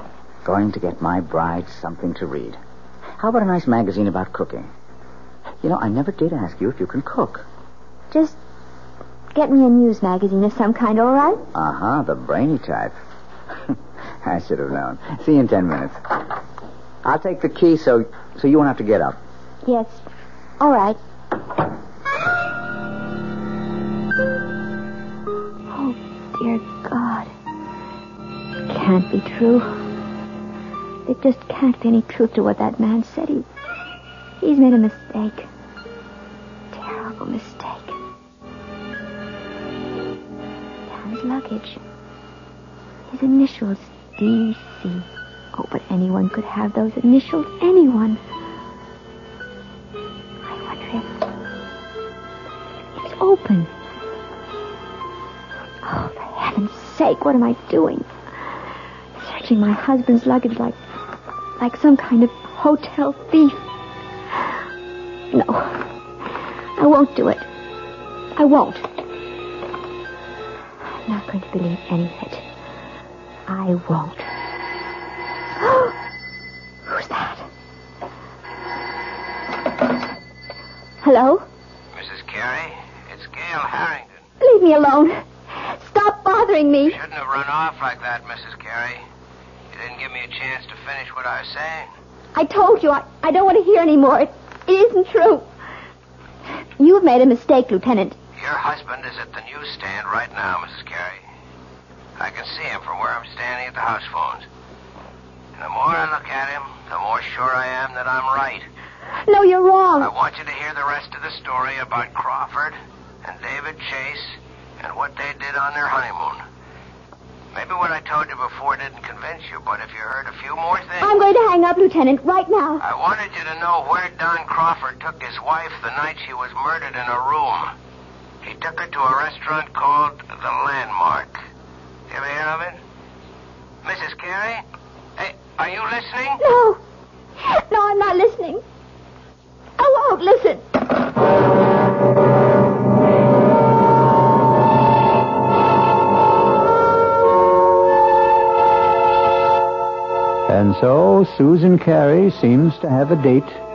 Going to get my bride something to read. How about a nice magazine about cooking? You know, I never did ask you if you can cook. Just get me a news magazine of some kind, all right? Uh huh, the brainy type. I should have known. See you in ten minutes. I'll take the key so so you won't have to get up. Yes. All right. Can't be true. There just can't be any truth to what that man said. He, he's made a mistake. Terrible mistake. Down his luggage. His initials, D.C. Oh, but anyone could have those initials. Anyone. I wonder if it's open. Oh, for heaven's sake, what am I doing? My husband's luggage like like some kind of hotel thief. No. I won't do it. I won't. I'm not going to believe any of it. I won't. Who's that? Hello? Mrs. Carey, it's Gail Harrington. Leave me alone. Stop bothering me. You shouldn't have run off like that, Mrs. Carey. You didn't give me a chance to finish what I was saying. I told you I, I don't want to hear any more. It, it isn't true. You have made a mistake, Lieutenant. Your husband is at the newsstand right now, Mrs. Carey. I can see him from where I'm standing at the house phones. And the more I look at him, the more sure I am that I'm right. No, you're wrong. I want you to hear the rest of the story about Crawford and David Chase and what they did on their honeymoon. Maybe what I told you before didn't convince you, but if you heard a few more things. I'm going to hang up, Lieutenant, right now. I wanted you to know where Don Crawford took his wife the night she was murdered in a room. He took her to a restaurant called The Landmark. You ever hear of it? Mrs. Carey? Hey, are you listening? No. No, I'm not listening. I won't listen. So Susan Carey seems to have a date